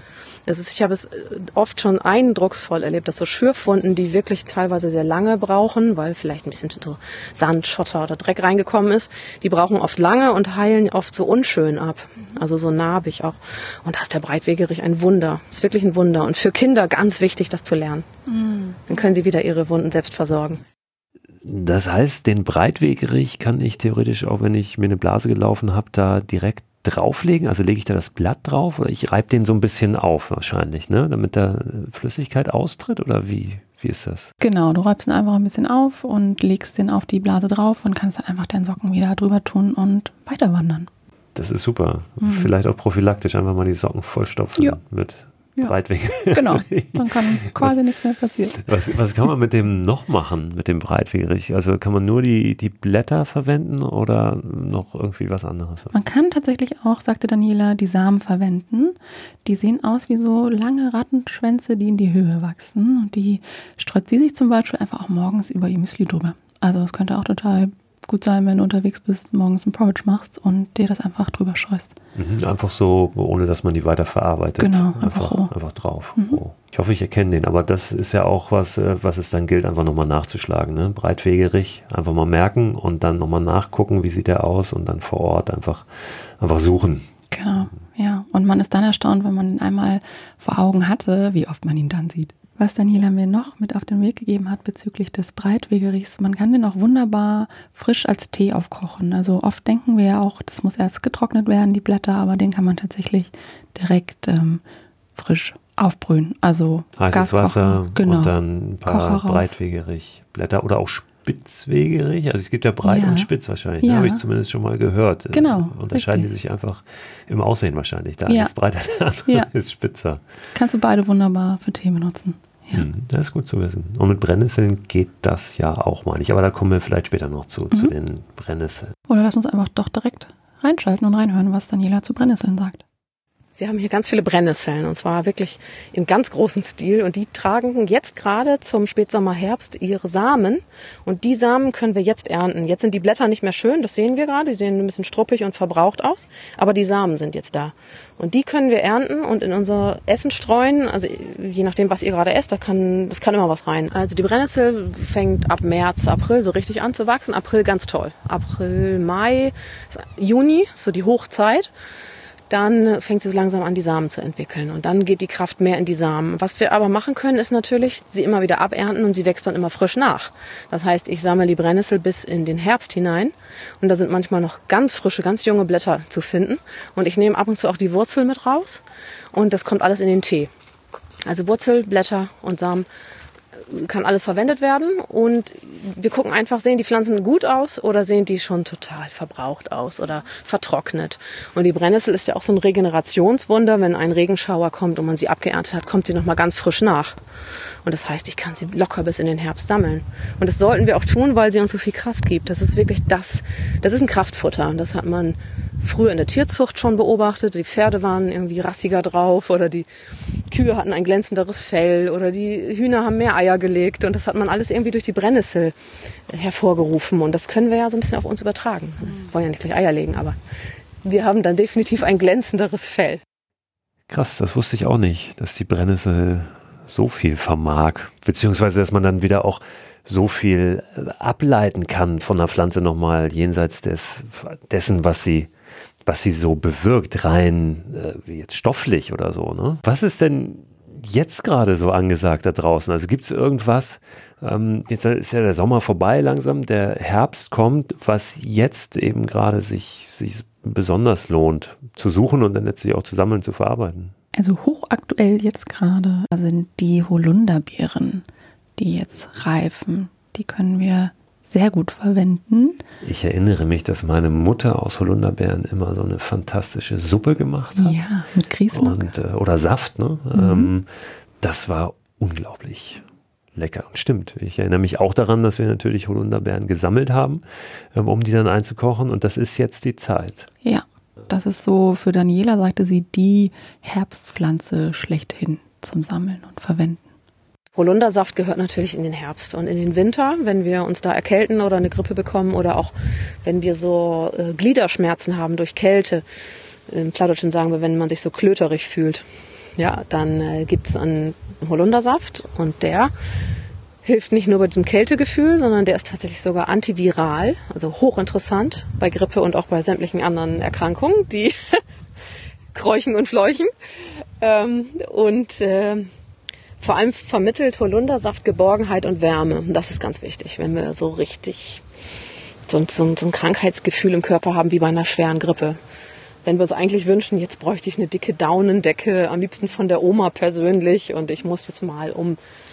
Es ist, ich habe es äh, oft schon eindrucksvoll erlebt, dass so Schürfwunden, die wirklich teilweise sehr lange brauchen, weil vielleicht ein bisschen so Sand, Schotter oder Dreck reingekommen ist, die brauchen oft lange und heilen oft so unschön ab. Also so narbig auch. Und da ist der Breitwegerich ein Wunder. Ist wirklich ein Wunder. Und für Kinder ganz wichtig, das zu lernen. Mhm. Dann können sie wieder ihre Wunden selbst versorgen. Das heißt, den Breitwegerich kann ich theoretisch auch, wenn ich mir eine Blase gelaufen habe, da direkt drauflegen? Also lege ich da das Blatt drauf oder ich reibe den so ein bisschen auf wahrscheinlich, ne? damit da Flüssigkeit austritt oder wie, wie ist das? Genau, du reibst ihn einfach ein bisschen auf und legst den auf die Blase drauf und kannst dann einfach deinen Socken wieder drüber tun und weiter wandern. Das ist super. Mhm. Vielleicht auch prophylaktisch einfach mal die Socken vollstopfen ja. mit ja. Breitweg. Genau, dann kann quasi was, nichts mehr passieren. Was, was kann man mit dem noch machen, mit dem Breitwegerich? Also kann man nur die, die Blätter verwenden oder noch irgendwie was anderes? Man kann tatsächlich auch, sagte Daniela, die Samen verwenden. Die sehen aus wie so lange Rattenschwänze, die in die Höhe wachsen. Und die streut sie sich zum Beispiel einfach auch morgens über ihr Müsli drüber. Also es könnte auch total gut sein, wenn du unterwegs bist, morgens ein Porridge machst und dir das einfach drüber schreust. Mhm, einfach so, ohne dass man die weiter verarbeitet. Genau, einfach, einfach, einfach drauf. Mhm. Roh. Ich hoffe, ich erkenne den, aber das ist ja auch was, äh, was es dann gilt, einfach nochmal nachzuschlagen. Ne? Breitwegerig, einfach mal merken und dann nochmal nachgucken, wie sieht der aus und dann vor Ort einfach, einfach suchen. Genau, ja. Und man ist dann erstaunt, wenn man ihn einmal vor Augen hatte, wie oft man ihn dann sieht was Daniela mir noch mit auf den Weg gegeben hat bezüglich des Breitwegerichs. Man kann den auch wunderbar frisch als Tee aufkochen. Also oft denken wir ja auch, das muss erst getrocknet werden, die Blätter, aber den kann man tatsächlich direkt ähm, frisch aufbrühen. Also heißes Wasser genau. und dann ein paar Breitwegerich-Blätter oder auch Spitzwegerich. Also es gibt ja breit ja. und spitz wahrscheinlich. Ne? Ja. Habe ich zumindest schon mal gehört. Genau. Unterscheiden richtig. die sich einfach im Aussehen wahrscheinlich. Der ja. eine ist breiter, der andere ja. ist spitzer. Kannst du beide wunderbar für Tee benutzen. Ja. Hm, das ist gut zu wissen. Und mit Brennnesseln geht das ja auch mal nicht. Aber da kommen wir vielleicht später noch zu, mhm. zu den Brennnesseln. Oder lass uns einfach doch direkt reinschalten und reinhören, was Daniela zu Brennnesseln sagt. Wir haben hier ganz viele Brennnesseln und zwar wirklich in ganz großen Stil. Und die tragen jetzt gerade zum Spätsommer, Herbst ihre Samen. Und die Samen können wir jetzt ernten. Jetzt sind die Blätter nicht mehr schön, das sehen wir gerade, die sehen ein bisschen struppig und verbraucht aus, aber die Samen sind jetzt da. Und die können wir ernten und in unser Essen streuen, also je nachdem, was ihr gerade esst, da kann, das kann immer was rein. Also die Brennnessel fängt ab März, April so richtig an zu wachsen, April ganz toll. April, Mai, Juni, so die Hochzeit dann fängt sie langsam an, die Samen zu entwickeln. Und dann geht die Kraft mehr in die Samen. Was wir aber machen können, ist natürlich, sie immer wieder abernten und sie wächst dann immer frisch nach. Das heißt, ich sammle die Brennnessel bis in den Herbst hinein. Und da sind manchmal noch ganz frische, ganz junge Blätter zu finden. Und ich nehme ab und zu auch die Wurzel mit raus. Und das kommt alles in den Tee. Also Wurzel, Blätter und Samen kann alles verwendet werden und wir gucken einfach, sehen die Pflanzen gut aus oder sehen die schon total verbraucht aus oder vertrocknet. Und die Brennnessel ist ja auch so ein Regenerationswunder. Wenn ein Regenschauer kommt und man sie abgeerntet hat, kommt sie nochmal ganz frisch nach. Und das heißt, ich kann sie locker bis in den Herbst sammeln. Und das sollten wir auch tun, weil sie uns so viel Kraft gibt. Das ist wirklich das, das ist ein Kraftfutter. Und das hat man früher in der Tierzucht schon beobachtet. Die Pferde waren irgendwie rassiger drauf oder die Kühe hatten ein glänzenderes Fell oder die Hühner haben mehr Eier gelegt und das hat man alles irgendwie durch die Brennnessel hervorgerufen und das können wir ja so ein bisschen auf uns übertragen. Wir wollen ja nicht gleich Eier legen, aber wir haben dann definitiv ein glänzenderes Fell. Krass, das wusste ich auch nicht, dass die Brennnessel so viel vermag, beziehungsweise dass man dann wieder auch so viel ableiten kann von der Pflanze nochmal jenseits des, dessen, was sie was sie so bewirkt, rein äh, jetzt stofflich oder so. Ne? Was ist denn jetzt gerade so angesagt da draußen? Also gibt es irgendwas, ähm, jetzt ist ja der Sommer vorbei langsam, der Herbst kommt, was jetzt eben gerade sich, sich besonders lohnt zu suchen und dann letztlich auch zu sammeln, zu verarbeiten? Also hochaktuell jetzt gerade sind die Holunderbeeren, die jetzt reifen. Die können wir sehr gut verwenden. Ich erinnere mich, dass meine Mutter aus Holunderbeeren immer so eine fantastische Suppe gemacht hat. Ja, mit Grießnock. Und, äh, oder Saft. Ne? Mhm. Ähm, das war unglaublich lecker. Und stimmt. Ich erinnere mich auch daran, dass wir natürlich Holunderbeeren gesammelt haben, ähm, um die dann einzukochen. Und das ist jetzt die Zeit. Ja, Das ist so, für Daniela sagte sie, die Herbstpflanze schlechthin zum Sammeln und Verwenden. Holundersaft gehört natürlich in den Herbst und in den Winter, wenn wir uns da erkälten oder eine Grippe bekommen oder auch wenn wir so äh, Gliederschmerzen haben durch Kälte. Im Plattdeutschen sagen wir, wenn man sich so klöterig fühlt. Ja, dann äh, gibt's einen Holundersaft und der hilft nicht nur bei diesem Kältegefühl, sondern der ist tatsächlich sogar antiviral, also hochinteressant bei Grippe und auch bei sämtlichen anderen Erkrankungen, die kräuchen und fleuchen. Ähm, und äh, vor allem vermittelt Holundersaft Geborgenheit und Wärme. Und das ist ganz wichtig, wenn wir so richtig so, so, so ein Krankheitsgefühl im Körper haben wie bei einer schweren Grippe. Wenn wir uns eigentlich wünschen, jetzt bräuchte ich eine dicke Daunendecke, am liebsten von der Oma persönlich und ich muss jetzt mal um